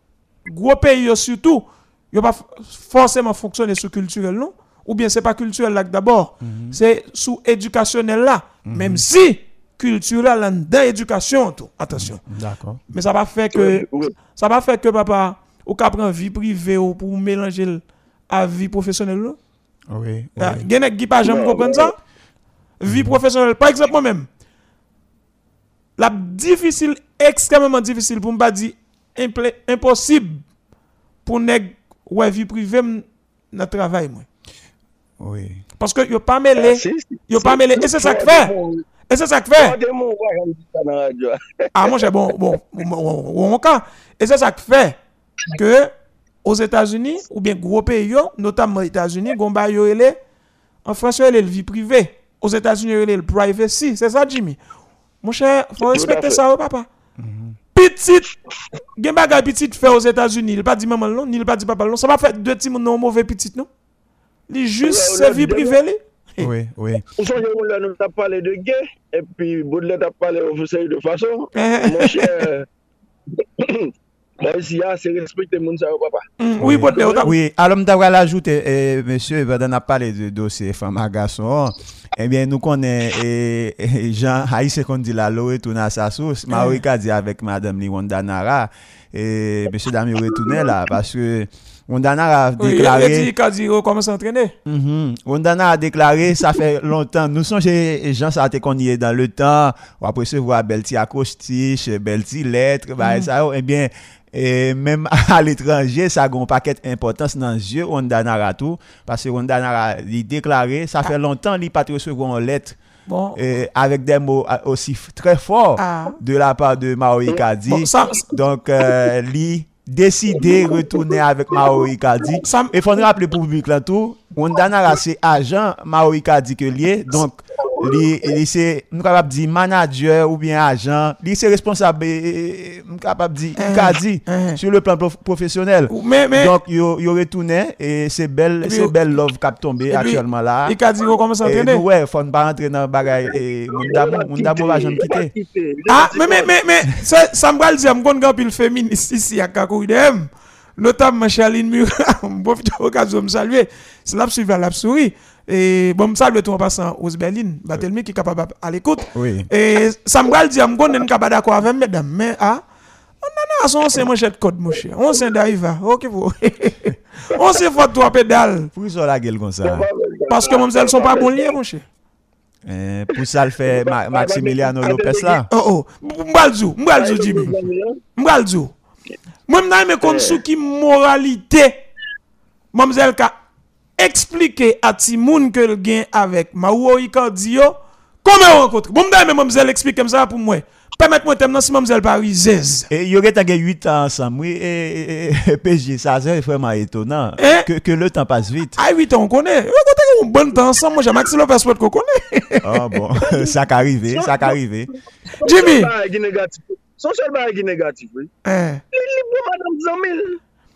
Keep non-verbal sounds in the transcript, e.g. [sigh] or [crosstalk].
gros pays yo surtout yo pas f- forcément fonctionner sous culturel non? Ou bien c'est pas culturel là d'abord c'est sous éducationnel là même si culturel dans éducation tout attention D'accord. mais ça va faire que Oui. ça va faire que papa ou prend vie privée ou pour mélanger à vie professionnelle là Oui. Oui. Gen nèg qui pas jamais Non, comprendre ça? Vie professionnelle, par exemple moi-même. La difficile, extrêmement difficile pour me pas dire impossible pour nèg ouais vie privée dans travail moi. Oui. Parce que yo pas mêlé, Ah, yo pas mêlé et c'est ça que fait. Et c'est ça que fait. [laughs] Ah, moi, j'ai bon, bon, bon, bon, cas. Et c'est ça qui fait que aux États-Unis, ou bien gros pays, yo, notamment aux États-Unis, gomba yo ele, en France, yo ele le vie privée. Aux États-Unis, ele le privacy. C'est ça, Jimmy. Mon cher, faut respecter ça, oh, papa. Petite, gen bagay petite fait aux États-Unis, il pas dit maman non, ni il pas dit papa non. Ça va faire deux petits moun non mauvais petite non? Li juste ouais, vie privée li. Oui, oui. Nous avons parlé de gay, et puis Baudelaire t'a parlé de façon. Eh, Mon cher, [laughs] ah, c'est respecter ça, papa. Mm, Oui, Oui, alors je vais ajouter, eh, monsieur, pendant a parlé de dossier femme à garçon, eh bien, nous connaissons eh, eh, Jean Haïs qu'on dit la loi retourne à sa source. Marie a dit avec madame Liwanda Nara, et monsieur Dami retourné là, parce que Wanda Nara a Oui, il a déclaré. dit qu'il dit oh, comment s'entraîner? Mhm. Wondana a déclaré, ça fait longtemps. Nous sommes chez gens, ça a été qu'on y est dans le temps. On après se voir Belti acrostiche, Belti lettre, bah, ça, eh bien, E menm al [laughs] etranje, sa gon paket importans nan zye Ronda Nara tou. Pase Ronda Nara li deklare, sa ah. fe lontan li patre se gon let. Bon. Euh, avec des mots aussi très forts ah. de la part de Maori Kadi. Bon, ça... Donc, euh, li décidé retourner avec Maori Kadi. Ça... Et faut nous rappeler pour le public là tout, Ronda Nara c'est agent Maori Kadi que lié. Donc, lui, lui c'est, nous capable dire manager ou bien agent. Lui c'est responsable, nous capable dire Icardi hein. sur le plan prof- professionnel. Mais, mais, Donc, yo, yo retourné et c'est belle, love qui a tombé puis, actuellement là. il a dit oh, comment Et s'entraîner. nous, ouais, faut pas rentrer dans le bagage et mon dame va jamais quitter. Ah, mais, mais, mais, mais, ça, me va le dire, je connais pile féministe ici à Kakoudem. Notamment Charline Murat, [laughs] je profite de l'occasion de me saluer. C'est là que je suis à la souris. Et bon, me salue tout en passant aux Berlin, Batelmi qui est capable à l'écoute. Oui. Et ça me le dire, je connais pas d'accord avec mesdames, mais ah, on a on sait mon cher code, mon cher. On sait d'arriver. Ok, vous. [laughs] On sait faut toi pédale. Pour ça la gueule comme ça? Parce que mes elles sont pas bons liés, mon cher. Eh, pour ça le fait Ma- Maximiliano Lopez là? Oh, oh. M'balzou, m'balzou, Jimmy. M'balzou. Moi, m'na aimé kon sou ki moralité. Mamzelle ka expliqué à Timoun que le gain avec Mauro Icardi yo. Comment on rencontre? Bon, aimé mamzelle explique comme ça pour moi. Permettez-moi de me si mamzelle Parisez. Et il y aurait 8 ans ensemble, oui, et, PG, ça c'est vraiment étonnant Eh? que, que le temps passe vite. Ah, 8 ans, on connaît. On connaît un bon temps ensemble. Moi, j'ai Maxi Lopez qu'on connaît. Ah bon, [laughs] ça qu'arrivé, ça qu'arrivé. Jimmy. Son seul bagage qui est négatif, oui. Hein. Il est bon, madame Zamil.